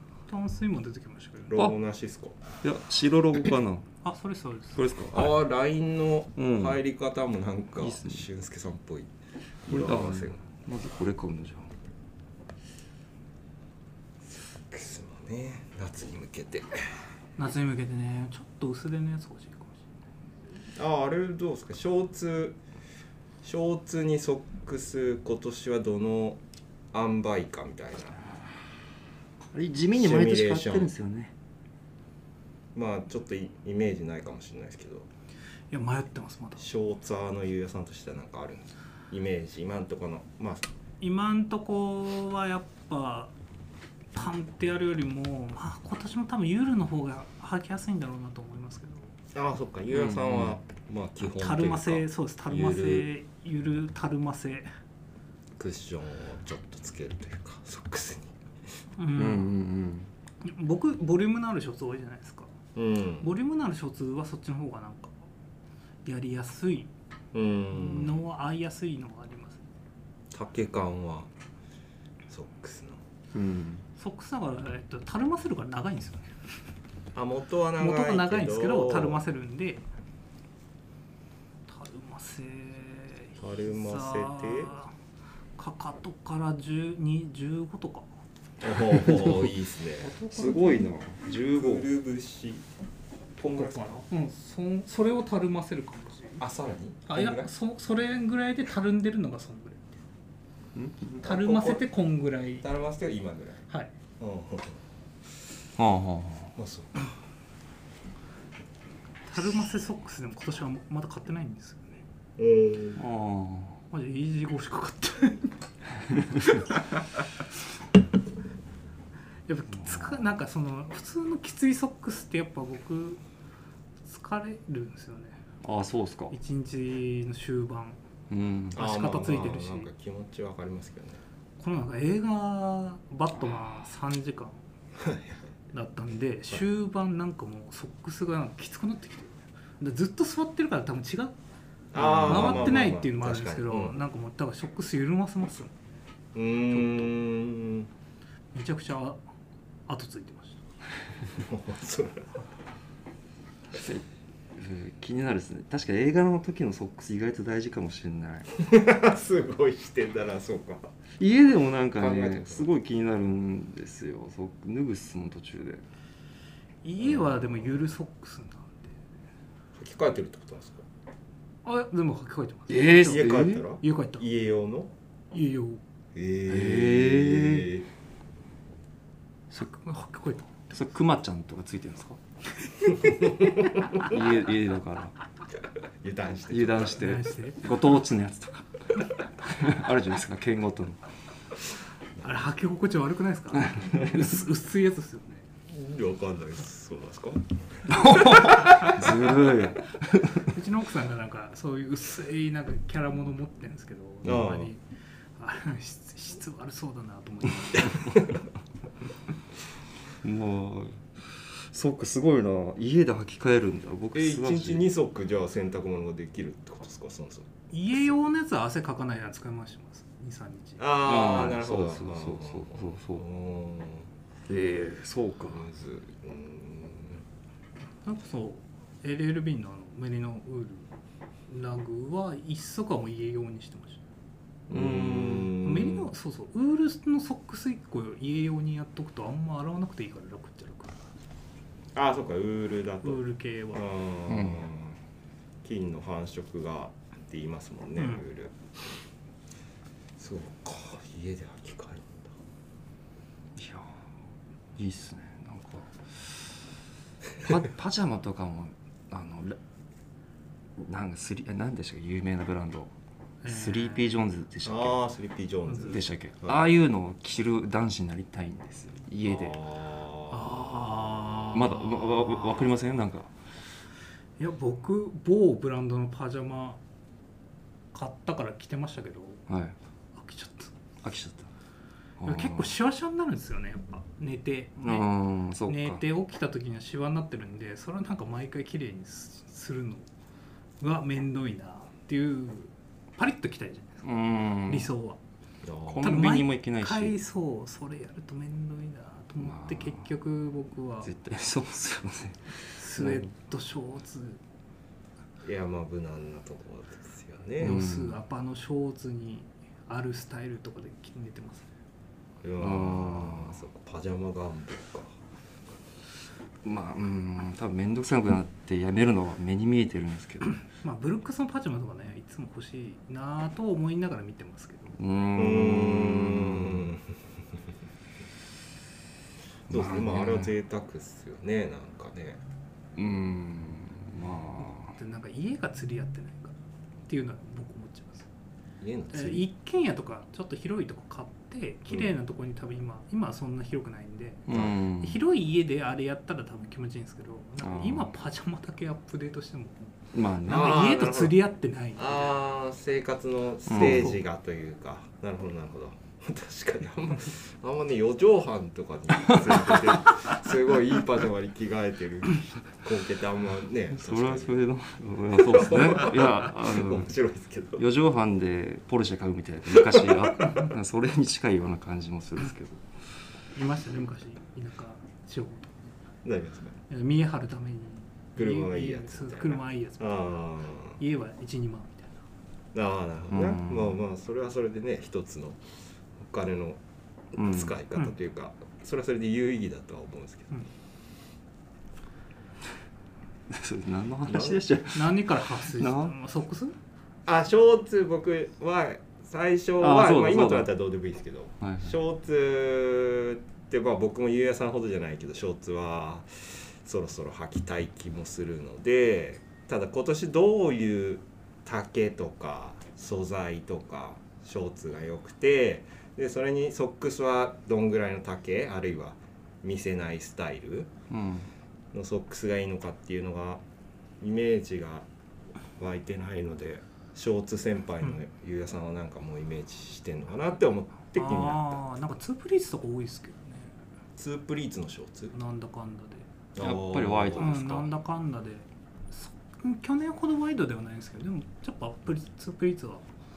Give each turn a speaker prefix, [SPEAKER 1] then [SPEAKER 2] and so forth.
[SPEAKER 1] スタンスにも出てきましたけど、ね、
[SPEAKER 2] ローナシスコ
[SPEAKER 3] いや白ロゴかな
[SPEAKER 1] あそれそうです
[SPEAKER 3] これですか
[SPEAKER 2] ああ LINE の
[SPEAKER 3] うん
[SPEAKER 2] 入り方もなんか、
[SPEAKER 3] いいっすね
[SPEAKER 2] 俊介さんっぽい
[SPEAKER 3] これ
[SPEAKER 2] 色
[SPEAKER 3] だ
[SPEAKER 2] 合わせが
[SPEAKER 3] まずこれ買うのじゃあ
[SPEAKER 2] くすもね夏に向けて
[SPEAKER 1] 夏に向けてねちょっと薄手のやつ欲しいかもし
[SPEAKER 2] ああれどうですかショーツショーツにソックス今年はどの塩梅かみたいな
[SPEAKER 3] あれ地味に毎年買ってるんですよね
[SPEAKER 2] まあちょっとイイメージないかもしれないですけど
[SPEAKER 1] れないいや迷ってますまだ
[SPEAKER 2] ショーツァーのゆうやさんとしてはなんかあるんですかイメージ今んとこのまあ
[SPEAKER 1] 今んとこはやっぱパンってやるよりも、まあ、今年も多分ユールの方が履きやすいんだろうなと思いますけど
[SPEAKER 2] ああそっかゆうやさんは、まあ基本というか
[SPEAKER 1] たるま製そうですたるま
[SPEAKER 2] ゆ
[SPEAKER 1] 製ゆるたるま製
[SPEAKER 2] クッションをちょっとつけるというかソックス
[SPEAKER 1] う
[SPEAKER 3] うんうん
[SPEAKER 1] ん、
[SPEAKER 3] うん
[SPEAKER 1] 僕ボリュームのあるショーツ多いじゃないですか
[SPEAKER 2] にうん
[SPEAKER 1] ボリュームのあるショーツはそっちの方がなんかやりやすい
[SPEAKER 2] うん
[SPEAKER 1] のは合いやすいのはあります
[SPEAKER 2] 丈感はソックス
[SPEAKER 3] う
[SPEAKER 2] の
[SPEAKER 3] ん
[SPEAKER 1] ソックスだから、えっと、たるませるから長いんですよね
[SPEAKER 2] あ元は長いけ
[SPEAKER 1] 元
[SPEAKER 2] ど
[SPEAKER 1] が長いんですけどたるませるんでたるませ
[SPEAKER 2] たるませて
[SPEAKER 1] 膝かかとから1215とか
[SPEAKER 2] おおいいですね
[SPEAKER 3] すごいな
[SPEAKER 2] く
[SPEAKER 3] 15
[SPEAKER 2] るぶしこんぐらいですか
[SPEAKER 1] うんそんそれをたるませるかもしれない
[SPEAKER 2] あさらに
[SPEAKER 1] あい
[SPEAKER 2] こんぐら
[SPEAKER 1] やそそれぐらいでたるんでるのがそんぐらい
[SPEAKER 3] ん
[SPEAKER 1] たるませてこんぐらい
[SPEAKER 2] たるませて今ぐらい
[SPEAKER 1] はい
[SPEAKER 2] うんうん
[SPEAKER 3] はあは
[SPEAKER 2] まあそう
[SPEAKER 1] たるませソックスでも今年はまだ買ってないんですよね
[SPEAKER 3] あはああ
[SPEAKER 1] マジイージーゴーしか買ってない やっぱつかなんかその普通のきついソックスってやっぱ僕疲れるんですよね
[SPEAKER 3] ああそうっすか
[SPEAKER 1] 一日の終盤
[SPEAKER 3] うん
[SPEAKER 1] あ足肩ついてるし
[SPEAKER 2] まあまあなんか気持ちわかりますけどね
[SPEAKER 1] このなんか映画「バットマン」3時間だったんで終盤なんかもうソックスがなんかきつくなってきてでずっと座ってるから多分違う
[SPEAKER 3] あーまあまあまあ
[SPEAKER 1] 回ってないっていうのもあるんですけど、
[SPEAKER 2] 確かに
[SPEAKER 1] なんかもうだからソックス緩ませますよ
[SPEAKER 2] うんうーん
[SPEAKER 1] めちゃくちゃ後ついてました
[SPEAKER 2] もう それ
[SPEAKER 3] うん気になるですね確か映画の時のソックス意外と大事かもしれない
[SPEAKER 2] はすごいしてたらそうか
[SPEAKER 3] 家でもなんか
[SPEAKER 2] 考えて
[SPEAKER 3] ね
[SPEAKER 2] る
[SPEAKER 3] すごい気になるんですよソック脱ぐっすもん途中で
[SPEAKER 1] 家はでもゆるソックスなんで
[SPEAKER 2] 書き換えてるってことなんですか
[SPEAKER 1] あでも書き換えてます
[SPEAKER 3] えー
[SPEAKER 2] 家帰ったら
[SPEAKER 1] 家帰った
[SPEAKER 2] 家用の
[SPEAKER 1] 家用
[SPEAKER 3] え
[SPEAKER 2] え
[SPEAKER 1] 書き書き換えた
[SPEAKER 3] それクマちゃんとかついてるんです か家家だから
[SPEAKER 2] 油断して
[SPEAKER 3] 油断して
[SPEAKER 1] 何して
[SPEAKER 3] ご当地のやつとか あるじゃないですか県ご との
[SPEAKER 1] あれ履き心地悪くないですか薄薄いやつですよね
[SPEAKER 2] いやわかんないですそうなんですか
[SPEAKER 3] ずるいう
[SPEAKER 1] ちの奥さんがなんかそういう薄いなんかキャラもの持ってるんですけど
[SPEAKER 2] ああ
[SPEAKER 1] たまにあれ質質悪そうだなと思って
[SPEAKER 3] もうそっかすごいな家で履き替えるんだ僕
[SPEAKER 2] え
[SPEAKER 3] 素晴ら
[SPEAKER 2] 1
[SPEAKER 3] しい
[SPEAKER 2] 日2足じゃあ洗濯物ができるってことですかそもそも
[SPEAKER 1] 家用のやつは汗かかないな使い回してます23日
[SPEAKER 2] あ
[SPEAKER 3] あ
[SPEAKER 2] あ
[SPEAKER 3] ー
[SPEAKER 2] なるほど
[SPEAKER 3] そうそうそうそうそうそう
[SPEAKER 2] うーん
[SPEAKER 3] ええそうか
[SPEAKER 2] まずうーん
[SPEAKER 1] なんかそう LLB のあのメリノウールラグは一足はもう家用にしてました
[SPEAKER 3] うーん
[SPEAKER 1] メリノそうそうウールのソックス1個家用にやっとくとあんま洗わなくていいから楽っちゃ楽
[SPEAKER 2] ああそうかウールだと
[SPEAKER 1] ウール系は
[SPEAKER 2] うー
[SPEAKER 3] うんん
[SPEAKER 2] 金の繁殖がって言いますもんね、
[SPEAKER 1] うん
[SPEAKER 2] ウールそうか家で履き替えるんだ
[SPEAKER 3] いやーいいっすねなんかパ パジャマとかもあのらなんかスリなんでしたっけ有名なブランド、スリーピー
[SPEAKER 1] ジ
[SPEAKER 3] ジョーンズでしたっ
[SPEAKER 2] ああスリッピー・ジョーン
[SPEAKER 3] け
[SPEAKER 2] ズ
[SPEAKER 3] でしたっけ、
[SPEAKER 2] うん
[SPEAKER 3] ああいうのを着る男子になりたいんですよ家で
[SPEAKER 1] あー
[SPEAKER 3] まだわわわわかりませんなんか
[SPEAKER 1] いや僕某ブランドのパジャマ買ったから着てましたけど
[SPEAKER 3] はい
[SPEAKER 1] 飽きちゃっ
[SPEAKER 3] 飽きちゃったた
[SPEAKER 1] いや結構
[SPEAKER 3] し
[SPEAKER 1] シワシワになるんですよねやっぱ寝て、
[SPEAKER 3] う
[SPEAKER 1] ね
[SPEAKER 3] んそうか
[SPEAKER 1] 寝て起きた時にはシワになってるんでそれをなんか毎回綺麗にすするのが面倒いなっていうパリッと着たいじゃないですか、
[SPEAKER 3] うん
[SPEAKER 1] 理想は
[SPEAKER 3] コンビニも行けないし
[SPEAKER 1] 買いそうそれやると面倒いなと思って
[SPEAKER 3] まあ
[SPEAKER 1] 結局僕は
[SPEAKER 3] 絶対そうっすよね
[SPEAKER 1] スウェットショーツ
[SPEAKER 2] いやまあ無難なところですよね、
[SPEAKER 3] うん
[SPEAKER 1] ロスアパのショーツにあるスタイルとかで着寝てます
[SPEAKER 2] いや
[SPEAKER 3] あ
[SPEAKER 2] ー
[SPEAKER 3] ー
[SPEAKER 2] そうかパジャマ願望か
[SPEAKER 3] まあうん多分面倒くさくなってやめるのは目に見えてるんですけど
[SPEAKER 1] まあ、ブルックスのパジャマとかねいつも欲しいなぁと思いながら見てますけど
[SPEAKER 3] うー
[SPEAKER 2] うんんそうですねまあ
[SPEAKER 3] まあね
[SPEAKER 2] あれは贅沢っすよねなんかね
[SPEAKER 3] うんま
[SPEAKER 1] でなんか家が釣り合ってないかっていうのは僕思っちゃいます、
[SPEAKER 2] 家の
[SPEAKER 1] え
[SPEAKER 2] 釣
[SPEAKER 1] ー
[SPEAKER 2] り
[SPEAKER 1] 一軒家とかちょっと広いとこ買って綺麗なとこに多分今、今はそんな広くないんで、
[SPEAKER 3] あうん
[SPEAKER 1] 広い家であれやったら多分気持ちいいんですけどな
[SPEAKER 3] あ
[SPEAKER 1] んか
[SPEAKER 3] ー
[SPEAKER 1] 今パジャマだけアップデートしても
[SPEAKER 3] まあね
[SPEAKER 1] なんか家と釣り合ってない
[SPEAKER 2] ああ生活のステージがというか、なるほどなるほど確かにあんまあんまね四畳半とかに連れててすごいいいパジャマに着替えてる光景ってあんま ね
[SPEAKER 3] それは
[SPEAKER 2] 確
[SPEAKER 3] そ
[SPEAKER 2] かに
[SPEAKER 3] れでなそうですねいやあの
[SPEAKER 2] 面白いですけど
[SPEAKER 3] 四畳半でポルシェ買うみたいな昔は それに近いような感じもするんですけど
[SPEAKER 1] いましたね昔田舎地方
[SPEAKER 2] なりますね
[SPEAKER 1] えー見え張るために
[SPEAKER 2] 車がいいやつ
[SPEAKER 1] そう
[SPEAKER 2] みたいな
[SPEAKER 1] 車がいいやつ
[SPEAKER 2] あー
[SPEAKER 1] 家は12万みたいな
[SPEAKER 2] あーなるほどね、
[SPEAKER 3] うん
[SPEAKER 2] まあまあそれはそれでね一つのお金の
[SPEAKER 3] うん
[SPEAKER 2] 使い方というか、それはそれで有意義だとは思うんですけど、
[SPEAKER 3] それ何の話でしたっけ
[SPEAKER 1] 何から発生した
[SPEAKER 3] な
[SPEAKER 1] まあソックス
[SPEAKER 2] あショーツ僕は最初
[SPEAKER 3] あ
[SPEAKER 2] は
[SPEAKER 3] ーそうだ
[SPEAKER 2] まあ、今
[SPEAKER 3] そう
[SPEAKER 2] と
[SPEAKER 3] だ
[SPEAKER 2] なったらどうでもいいですけど
[SPEAKER 3] はいはい
[SPEAKER 2] ショーツってまあ僕もゆうやさんほどじゃないけどショーツはそろそろ履きたい気もするのでただ今年どういう丈とか素材とかショーツが良くてでそれにソックスはどんぐらいの丈あるいは見せないスタイル
[SPEAKER 3] うん
[SPEAKER 2] のソックスがいいのかっていうのがイメージが湧いてないのでショーツ先輩のゆうやさんはなんかもうイメージしてんのかなって思って気になった。
[SPEAKER 1] ああなんかツープリーズとか多いですけどね
[SPEAKER 2] ツープリーツのショーツ
[SPEAKER 1] なんだかんだで
[SPEAKER 3] やっぱりワイド
[SPEAKER 1] う
[SPEAKER 3] そうです
[SPEAKER 1] ん
[SPEAKER 3] か
[SPEAKER 1] なんだかんだでそ去年ほどワイドではないんですけどでもやっぱプリツープリーズは